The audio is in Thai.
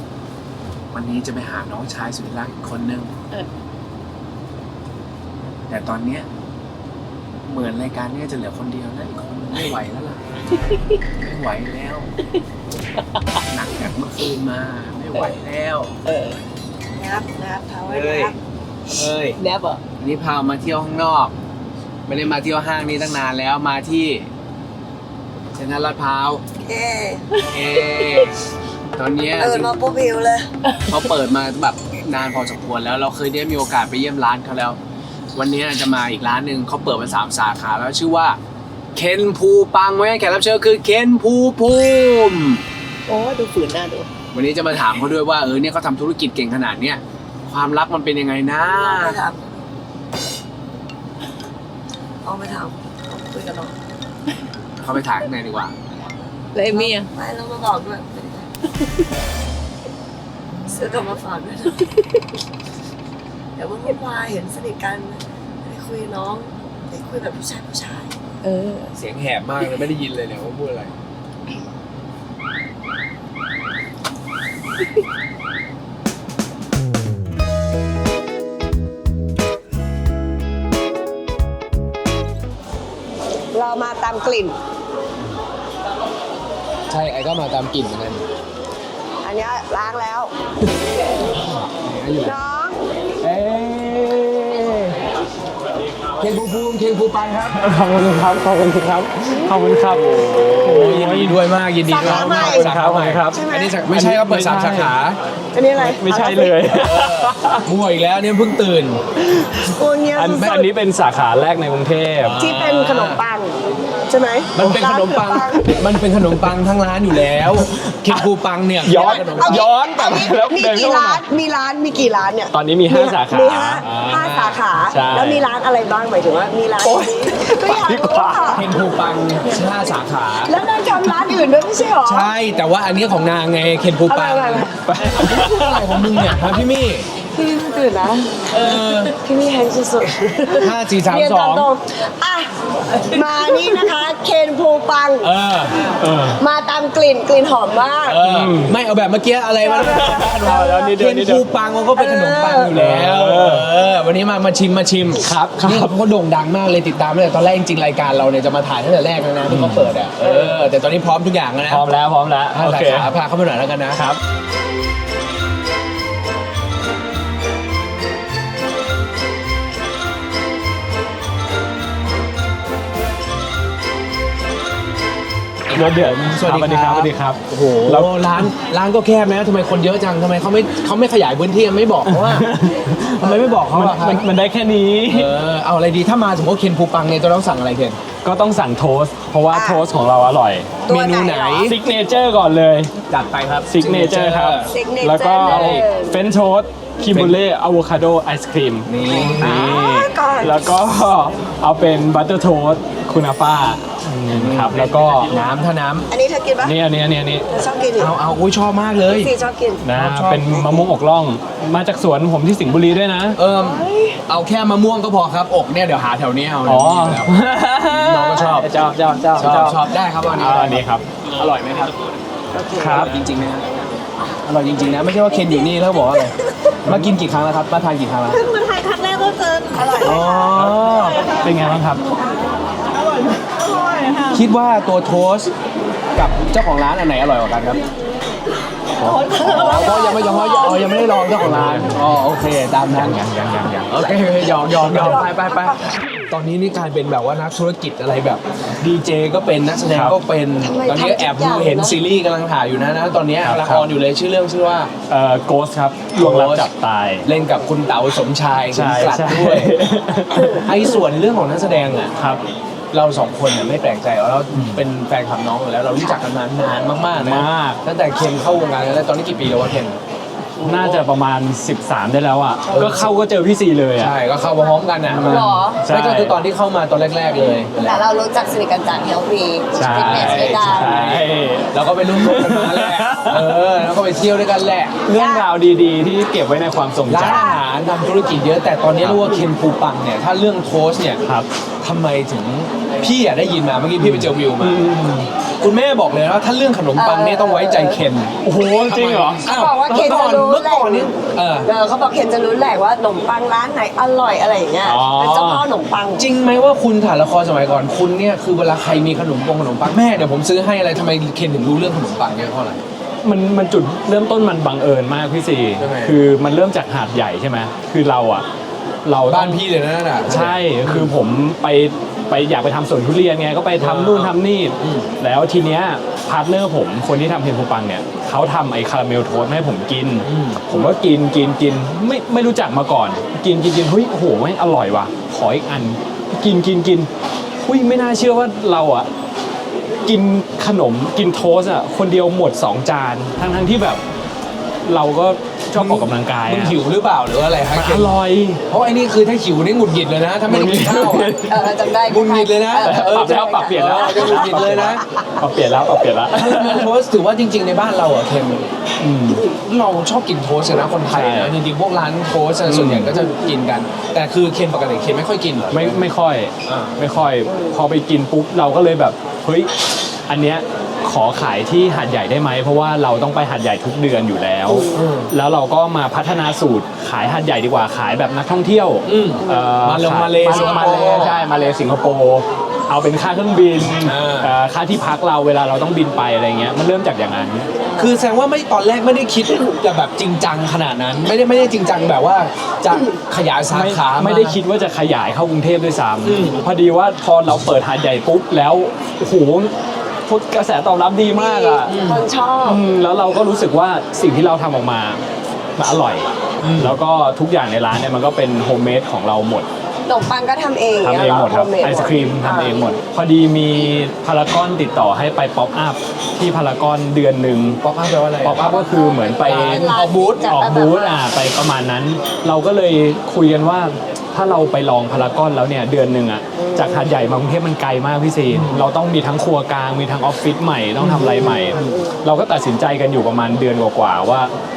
นี้จะไปหาน้องชายสุดที่รักอีกคนนึงเออ แต่ตอนเนี้ยเหมือนรายการเนี้ยจะเหลือคนเดียวแล้วอีกคนนึงไม่ไหวแล้วล่ะ ไม่ไหวแล้ว หนักจากเมื่อคืนมา ไม่ไหวแล้วเอองับงับเท้าไว้เฮ้ยงับเฮ้ย แนบเหรอวันนี้พามาเที่ยวข้างนอก ไม่ได้มาเที่ยวห้างนี้ตั้งนานแล้วมาที่เซ็นทรัลลาดพร้าวเย้เอ ตอนเนี้ยตื่นมาปุ๊บหิวเลย เขาเปิดมาแบบนานพอสมควรแล้วเราเคยได้มีโอกาสไปเยี่ยมร้านเขาแล้ว วันนี้จะมาอีกร้านหนึ่งเขาเปิดมาสามสาขาแล้วชื่อว่าเคนภูปังไว้แขกรับเชิญคือเคนภูภูมิโอ้ดูฝืนหน้าดูวันนี้จะมาถามเขาด้วยว่าเออเนี่ยเขาทำธุรกิจเก่งขนาดเนี้ยความรักมันเป็นยังไงนะไม่ทำเอาไม่ทำเอาคุยกับน้องเขาไปถ่ายข้างในดีกว่า แล้วเอมี่อะไม่แล้วมาบอกด้วยเป็นยังไง ซื้อกลับมาฝากด้วยนะเดี๋ยวเมื่อวานเห็นสนิทกันไปคุยกับน้องไปคุยแบบผู้ชายผู้ชาย เออ เสียงแหบมากเลยไม่ได้ยินเลยเนี่ยว่าพูดอะไร เรามาตามกลิ่น ใช่ไอ้ก็มาตามกลิ่นเหมือนกัน อันเนี้ยล้างแล้ว น้อง เอ้เคนภูภูมิเคนภูปังครับ ขอบคุณครับ ขอบคุณครับ ขอบคุณครับ โอ้ยินดีด้วยมากยินดีด้วยมากสาขาใหม่ครับ ใช่ไหม อันนี้สาไม่ใช่ครับเปิดสามสาขา อันนี้อะไรไม่ใช่เลย มั่วอีกแล้วเนี่ยเพิ่งตื่น โอ้เงี้ยอันสุดๆอันนี้เป็นสาขาแรกในกรุงเทพที่เป็นขนมปัง ใช่ไหมมันเป็นขนมปัง มันเป็นขนมปังทั้งร้านอยู่แล้วเคนภูปังเนี่ยย้อนขนมเาปังงี้ย้อนกลับเางี้แล้วมีเดินกี่เข้ามาร้านมีร้านมีกี่ร้านเนี่ยตอนนี้มีห้าสาขามีห้าห้าสาขา ใช่ แล้วมีร้านอะไรบ้างหมายถึงว่ามีร้านโอ๊ยก็อยากดีรู้กว่าค่ะเคนภูปังห้าสาขา แล้วนางทำร้านอื่นด้วยไม่ใช่หรอ ใช่แต่ว่าอันนี้ของนางไงเคนภูปังอะไรอะไร อะไรของมึงเนี่ยฮะพี่มี่ พี่ตื่นนะเออพี่มีแฮงสุดๆห้าสี่สามเรียนสตาอมงตรงอะมานี่นะคะ เคนภูปัง เออเออมาตามกลิ่นกลิ่นหอมมาก เออไม่เอาแบบเมื่อกี้อะไรมันเอาแล้วนิดเดีเทียวยนนิดเดีภูยวปังมันก็เป็นขนมปังอยู่แล้วเออเออวันนี้มามาชิมมาชิมครับครับ นี่เขาโด่งดังมากเลยติดตามเลยตอนแรกจริงๆรายการเราเนี่ยจะมาถ่ายตั้งแต่แรกแล้วนะที่เขาเปิดอะเออแต่ตอนนี้พร้อมทุกอย่างแล้วนะพร้อมแล้วพร้อมแล้วห้าโอสาเคขาพาเข้ามาหน่อยแล้วกันนะครับ รถเดือดสวัสดีครับสวัสดีครับโอ้โหแล้วร้านร้านก็แคบนะทำไมคนเยอะจังทำไมเขาไม่เขาไม่ขยายพื้นที่ไม่บอกเขาว่าทำไมไม่บอกเขามันอะครับมันมันได้แค่นี้เออเอาอะไรดีถ้ามาสมมติว่าเคนภูปังเนี่ยจะต้องสั่งอะไรเคนก็ต้องสั่งโทสต์เพราะว่าอะโทสต์ของเราอร่อยตัวเมนูไหนไหนเหรอซิกเนเจอร์ก่อนเลยจัดไปครับซิกเนเจอร์ครับ Signature แล้วก็เลยเฟนโทส คิมบูเล่อะโวคาโดไอศครีมนี่นี่ก่อนแล้วก็เอาเป็นบัตเตอร์โทสคุณอาป้าครับ แล้วก็น้ำถ้าน้อันนี้เธอกินปะนี่อันนี้อันนี้อันนี้เธอชอบกินอีกำเอาเอาอุ้ยชอบมากเลยสี่ชอบกินนะชอบเป็นมะม่วงอกล่องมาจากสวนผมที่สิงห์บุรีด้วยนะ เออเอาแค่มะม่วงก็พอครับอกเนี่ยเดี๋ยวหาแถวนี้เอาอ๋อเดี๋ยวมีอยู่แล้วน้องก็ชอบชอบชอบชอบชอบชอบได้ครับอันนี้เอาอันนี้ครับ อร่อยไหมครับครับจริงๆนะอร่อยจริงๆนะไม่ใช่ว่าเคนอยู่นี่แล้วบอกว่าอะไร มากินกี่ครั้งแล้วครับ มาทานกี่ครั้งแล้ว เพิ่งมาทานครั้งแรกก็เจออร่อยอ๋อ เป็นไงบ้างครับคิดว่าตัวโทสต์กับเจ้าของร้านอันไหนอร่อยกว่ากันครับอ๋อ เพราะยังไม่ยังไม่อ๋อยังไม่ได้ลองเจ้าของร้านอ๋อโอเคตามนั้นยังยังยังยังโอเคยอมยอมยอมไปไปไปตอนนี้นี่กลายเป็นแบบว่านักธุรกิจอะไรแบบดีเจก็เป็นนักแสดงก็เป็นตอนนี้แอบดูเห็นซีรีส์กำลังถ่ายอยู่นะนะตอนนี้กำลังออนอยู่เลยชื่อเรื่องชื่อว่าเอ่อโกสครับลวงลับจับตาย เล่นกับคุณเต๋าสมชายคุณใช่กลัดใช่ด้วยไอ้ส่วนเรื่องของนักแสดงอะครับ เราสองคนเนี่ยไม่แปลกใจหรอกเราเป็นแฟนคลับน้องอยู่แล้ว เรารู้จักกันมานานมากๆนะมาก ตั้งแต่เคนเข้าวงการแล้วตอนนี้กี่ปีแล้ววะเคน น่าจะประมาณ 13 ได้แล้วอะก็เข้าก็เจอพี่ซีเลยอะ ใช่ก็เข้ามาพร้อมกันอะหรอ ใช่ไม่ก็คือตอนที่เข้ามาตอนแรก ๆ เลยแต่เรารู้จักสนิทกันจากเฮลฟีใช่ฟิตเนสด้วยกัน ใช่เราก็ไปร่วมๆกันมาแหละเออแล้วก็ไปเที่ยวด้วยกันแหละ เรื่องราวดีๆ ที่เก็บไว้ในความทรงร้านจำอาหารทำธุรกิจเยอะแต่ตอนนี้รู้ว่าเคนภูปังเนี่ยถ้าเรื่องโทสเนี่ยครับทำไมถึงพี่อะได้ยินมาเมื่อกี้พี่ไปเจอวิวมา คุณแม่บอกเลยว่าถ้าเรื่องขนมปังเนี่ยต้องไว้ใจเคนโอ้โหจริงเหรอเขาบอกว่าเคนมื่จะก่อนรู้เมื่อแหล่ก่อนนี่เออ เออเขาบอกเคนจะรู้แหละว่าขนมปังร้านไหนอร่อยอะไรอย่างเงี้ยอ๋อ เป็นเจ้าพ่อขนมปัง จริงไหมว่าคุณถ่ายละครสมัยก่อนคุณเนี่ยคือเวลาใครมีขนมปงขนมปังแม่เดี๋ยวผมซื้อให้อะไรทำไมเคนถึงรู้เรื่องขนมปังเยอะเพราะอะไร มันมันจุดเริ่มต้นมันบังเอิญมากพี่ซียังไง คือมันเริ่มจากหาดใหญ่ใช่ไหมคือเราอะเราต้องบ้านพี่เลยนะนั่นน่ะ ใช่คือผมไปไปอยากไปทำสวนทุเรียนไงก็ไปทำนู่นทำนี่ อืม แล้วทีเนี้ยพาร์ทเนอร์ผมคนที่ทำเฮนฟูปังเนี่ยเขาทำไอ้คาราเมลโทสต์มาให้ผมกินผมก็กินกินกินไม่ไม่รู้จักมาก่อน กินกินกินเฮ้ยโอ้โหไม่งอร่อยว่ะขออีกอัน กินกินกินหุ้ยไม่น่าเชื่อว่าเราอะ กินขนมกินโทส์อะคนเดียวหมด 2 จาน ทั้งทั้งที่แบบ เราก็ชอบออกกำลังกายมึงอะหิวหรือเปล่าหรือว่าอะไรฮะมันเคนอร่อย เพราะไอ้นี่คือถ้าหิวนี่หงุดหงิดเลยนะ ถ้าไม่ได้กินข้าวอะเออจำได้หงุดหงิดเลยนะออปรับแล้วปรับเปลี่ยนแล้วเออจะหงุดหงิดเลยนะปรับเปลี่ยนแล้วปรับเปลี่ยนแล้วคาราเมลโทสต์ถือว่าจริง ๆในบ้านเราอะเคนอืมเราชอบกินโทสต์นะคนไทยใช่นะจริงๆพวกร้านโทสต์อะส่วนใหญ่ก็จะกินกัน แต่คือเคนปกติเคนไม่ค่อยกินเหรอไม่ไม่ค่อยอ่าไม่ค่อย พอไปกินปุ๊บเราก็เลยแบบเฮ้ยอันเนี้ย ขอขายที่หาดใหญ่ได้ไหมเพราะว่าเราต้องไปหาดใหญ่ทุกเดือนอยู่แล้วอืมแล้วเราก็มาพัฒนาสูตรขายหาดใหญ่ดีกว่าขายแบบนักท่องเที่ยวอืมเอ่อมาลงขยมาเลมาลงมาเลสิงคโปร์ ใช่มาเลสิงคโปร์เอาเป็นค่าเครื่องบินอ่าเอ่อค่าที่พักเราเวลาเราต้องบินไปอะไรเงี้ยมันเริ่มจากอย่างนั้น คือแสดงว่าไม่ตอนแรกไม่ได้คิดจะแบบจริงจังขนาดนั้น ไม่ได้ไม่ได้จริงจังแบบว่าจะขยายสาไม่ขาไม่ได้คิดว่าจะขยายเข้ากรุงเทพด้วยซ้อืมำพอดีว่าพอเราเปิดหาดใหญ่ปุ๊บแล้วโอ้โห พุทกระแสตอบรับดีมากอะคนชอบ อืมแล้วเราก็รู้สึกว่าสิ่งที่เราทำออกมามันอร่อย แล้วก็ทุกอย่างในร้านเนี่ยมันก็เป็นโฮมเมดของเราหมด ขนมปังก็ทำเองทำเองหมดครับโฮเดไอศครีมทำเองหมด พอดีมีพารากอนติดต่อให้ไปป๊อปอัพที่พารากอนเดือนหนึ่งป๊อปอัพแปลว่าอะไร ป๊อปอัพก็คือเหมือนไป ร้านออกบูธ จัดออกแบบบูธว่าอะไปประมาณนั้น เราก็เลยคุยกันว่า ถ้าเราไปลองพารากอนแล้วเนี่ยเดือนหนึ่งอะจากหาดใหญ่มากรุงเทพมันไกลมากพี่ซีเราต้องมีทั้งครัวกลางมีทั้งออฟฟิศใหม่ต้องทำอะไรใหม่ เราก็ตัดสินใจกันอยู่ประมาณเดือนกว่าๆว่า